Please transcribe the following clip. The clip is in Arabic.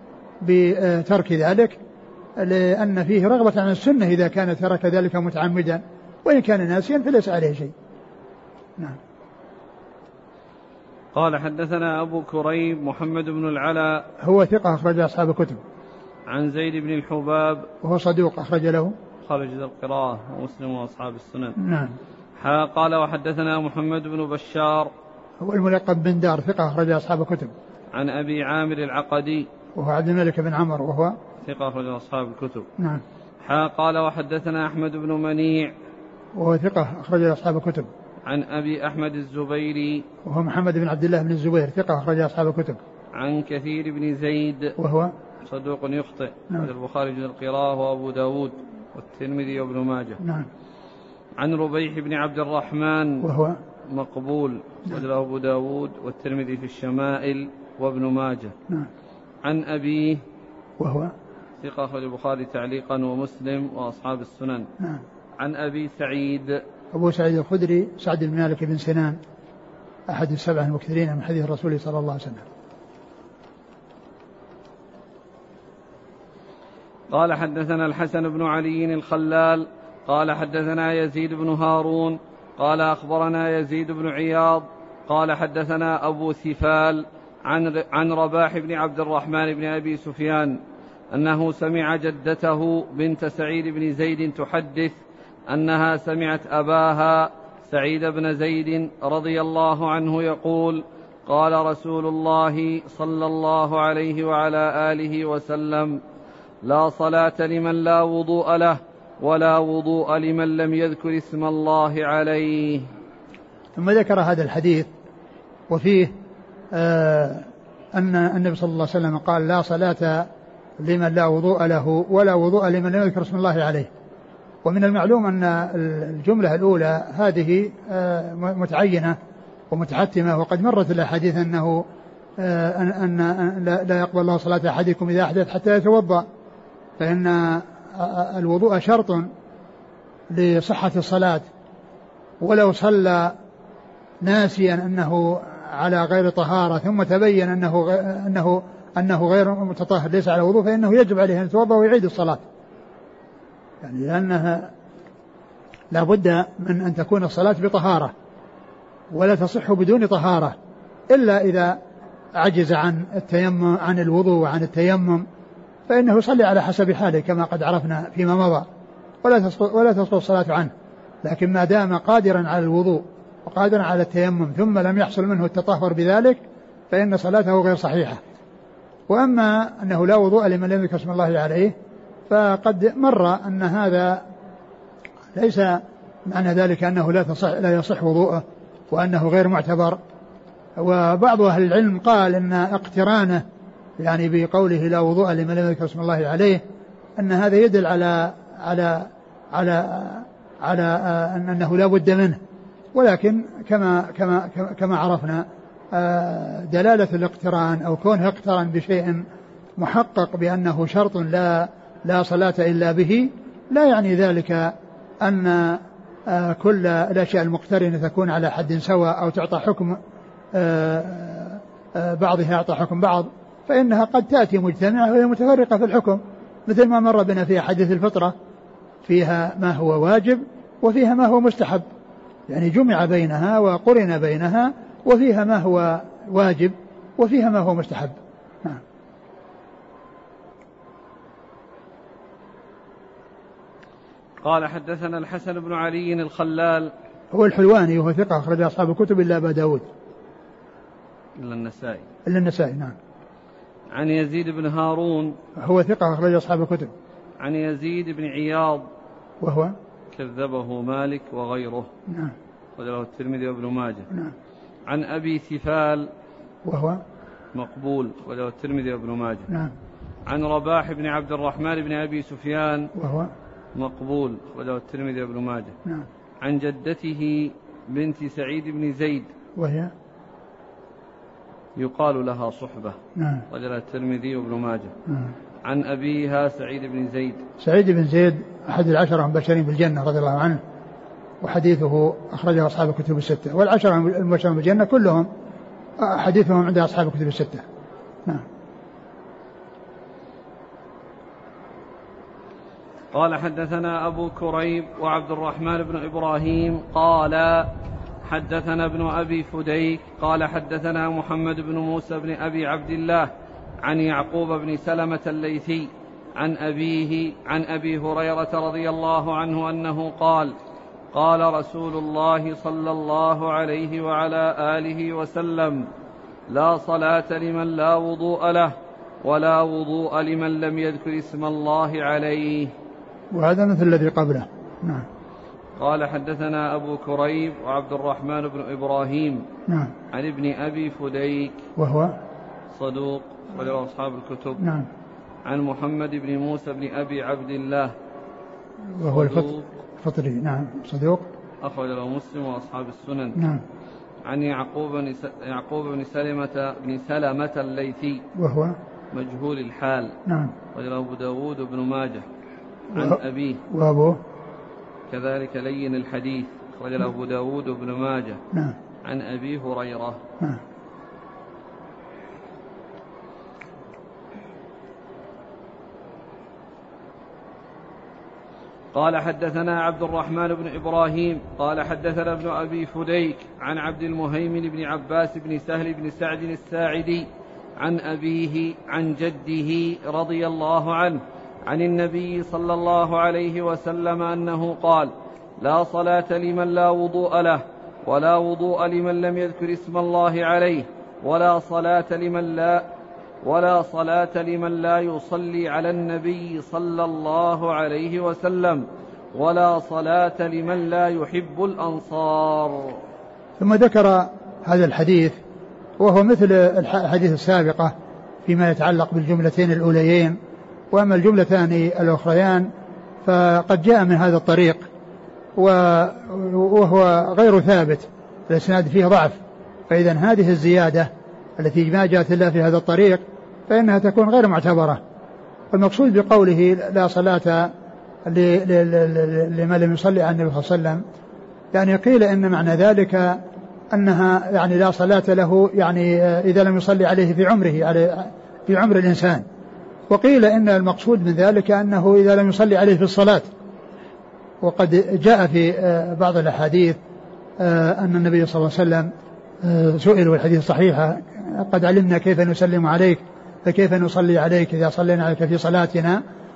بترك ذلك لأن فيه رغبة عن السنة إذا كان ترك ذلك متعمدا وإن كان ناسيا فليس عليه شيء. نعم. قال حدثنا أبو كريب محمد بن العلاء. هو ثقة أخرج أصحاب الكتب. عن زيد بن الحباب. وهو صدوق أخرج له. خرج القراءة ومسلم وأصحاب السنن نعم. قال وحدثنا محمد بن بشار. هو الملقب بن دار ثقة أخرج أصحاب الكتب. عن أبي عامر العقدي. وهو عبد الملك بن عمر وهو ثقة أخرج أصحاب الكتب. نعم. قال وحدثنا أحمد بن منيع. وهو ثقة أخرج أصحاب الكتب. عن أبي أحمد الزبيري. وهو محمد بن عبد الله بن الزبير ثقة أخرج أصحاب الكتب. عن كثير بن زيد. وهو صدوق يخطئ. نعم. البخاري في القراءة وأبو داود والترمذي وابن ماجه. نعم. عن ربيح بن عبد الرحمن وهو مقبول. وله أبو داود والترمذي في الشمائل وابن ماجه. نعم. عن أبيه وهو ثقة أخرج البخاري تعليقا ومسلم وأصحاب السنن. نعم. عن أبي سعيد أبو سعيد الخدري سعد بن مالك بن سنان أحد السبعة المكثرين من حديث الرسول صلى الله عليه وسلم. قال حدثنا الحسن بن علي الخلال قال حدثنا يزيد بن هارون قال أخبرنا يزيد بن عياض قال حدثنا أبو ثفال عن عن رباح بن عبد الرحمن بن أبي سفيان أنه سمع جدته بنت سعيد بن زيد تحدث أنها سمعت أباها سعيد بن زيد رضي الله عنه يقول قال رسول الله صلى الله عليه وعلى آله وسلم لا صلاة لمن لا وضوء له ولا وضوء لمن لم يذكر اسم الله عليه. ثم ذكر هذا الحديث وفيه آه أن النبي صلى الله عليه وسلم قال لا صلاة لمن لا وضوء له ولا وضوء لمن لم يذكر اسم الله عليه. ومن المعلوم أن الجملة الأولى هذه آه متعينة ومتحتمة وقد مرت الأحاديث أنه آه أن, أن لا يقبل الله صلاة أحدكم إذا أحدث حتى يتوضأ. فإن الوضوء شرط لصحة الصلاة. ولو صلى ناسيا أنه على غير طهارة ثم تبين أنه أنه أنه غير متطهر ليس على وضوء فإنه يجب عليه أن يتوضأ ويعيد الصلاة. يعني لأنها لا بد من أن تكون الصلاة بطهارة ولا تصح بدون طهارة إلا إذا عجز عن التيمم عن الوضوء وعن التيمم. فإنه يصلي على حسب حاله كما قد عرفنا فيما مضى. ولا تسقط ولا تسقط الصلاة عنه. لكن ما دام قادرا على الوضوء وقادرا على التيمم ثم لم يحصل منه التطهر بذلك فإن صلاته غير صحيحة. وأما أنه لا وضوء لمن لم يذكر اسم الله عليه فقد مر أن هذا ليس معنى ذلك أنه لا تصح لا يصح وضوءه وأنه غير معتبر. وبعض أهل العلم قال أن اقترانه يعني بقوله لا وضوء لمن لم يذكر اسم الله عليه أن هذا يدل على على على على أن أنه لا بد منه. ولكن كما كما كما عرفنا دلالة الاقتران أو كونه اقترن بشيء محقق بأنه شرط لا لا صلاة إلا به لا يعني ذلك أن كل الأشياء المقترنة تكون على حد سواء أو تعطى حكم بعضها يعطى حكم بعض. فإنها قد تأتي مجتمعة وهي متفرقة في الحكم مثل ما مر بنا في حديث الفطرة فيها ما هو واجب وفيها ما هو مستحب. يعني جمع بينها وقرن بينها وفيها ما هو واجب وفيها ما هو مستحب. نعم. قال حدثنا الحسن بن علي الخلال. هو الحلواني وهو ثقة أخرج أصحاب الكتب إلا أبا داود. إلا النسائي. إلا النسائي نعم. عن يزيد بن هارون. هو ثقة أخرج أصحاب الكتب. عن يزيد بن عياض. وهو؟ كذبه مالك وغيره. نعم. وله الترمذي وابن ماجه. نعم. عن أبي ثفال وهو؟ مقبول. وله الترمذي وابن ماجه. نعم. عن رباح بن عبد الرحمن بن أبي سفيان. وهو؟ مقبول. وله الترمذي وابن ماجه. نعم. عن جدته بنت سعيد بن زيد. وهي؟ يقال لها صحبة. نعم. وجل الترمذي وابن ماجه. نعم. عن أبيها سعيد بن زيد. سعيد بن زيد أحد العشرة المبشرين بالجنة رضي الله عنه وحديثه أخرجه أصحاب الكتب الستة. والعشرة المبشرين بالجنة كلهم حديثهم عند أصحاب الكتب الستة. نعم. قال حدثنا أبو كريب وعبد الرحمن بن إبراهيم قال حدثنا ابن أبي فديك قال حدثنا محمد بن موسى بن أبي عبد الله عن يعقوب بن سلمة الليثي عن أبيه عن أبي هريرة رضي الله عنه أنه قال قال رسول الله صلى الله عليه وعلى آله وسلم لا صلاة لمن لا وضوء له ولا وضوء لمن لم يذكر اسم الله عليه. وهذا مثل الذي قبله. نعم. قال حدثنا أبو كريب وعبد الرحمن بن إبراهيم نعم. عن ابن أبي فديك وهو صدوق وله أصحاب الكتب. نعم. عن محمد بن موسى بن أبي عبد الله. وهو الفطري نعم. صدوق. أخرج له مسلم وأصحاب السنن. نعم. عن يعقوب بن. يعقوب بن سلمة بن سلمة الليثي. وهو مجهول الحال. نعم. وله أبو داود بن ماجه. عن أبيه. وأبوه. كذلك لين الحديث أخرج له أبو داود بن ماجه. نعم. عن أبي هريرة. نعم. قال حدثنا عبد الرحمن بن إبراهيم قال حدثنا ابن أبي فديك عن عبد المهيمن بن عباس بن سهل بن سعد الساعدي عن أبيه عن جده رضي الله عنه. عن النبي صلى الله عليه وسلم أنه قال لا صلاة لمن لا وضوء له ولا وضوء لمن لم يذكر اسم الله عليه ولا صلاة لمن لا ولا صلاة لمن لا يصلي على النبي صلى الله عليه وسلم ولا صلاة لمن لا يحب الأنصار. ثم ذكر هذا الحديث وهو مثل الح- الحديث السابقة فيما يتعلق بالجملتين الأوليين وأما الجملتان الأخريان فقد جاء من هذا الطريق وهو غير ثابت الإسناد فيه ضعف فإذا هذه الزيادة التي ما جاءت إلا في هذا الطريق فإنها تكون غير معتبرة. والمقصود بقوله لا صلاة لمن لم يصلي على النبي صلى الله عليه وسلم يعني قيل إن معنى ذلك أنها يعني لا صلاة له يعني إذا لم يصلي عليه في عمره في عمر الإنسان. وقيل إن المقصود من ذلك أنه إذا لم يصلي عليه في الصلاة. وقد جاء في آه، بعض الأحاديث آه، أن النبي صلى الله عليه وسلم آه، سئل والحديث صحيحة قد علمنا كيف نسلم عليك فكيف نصلي عليك إذا صلينا عليك في صلاتنا؟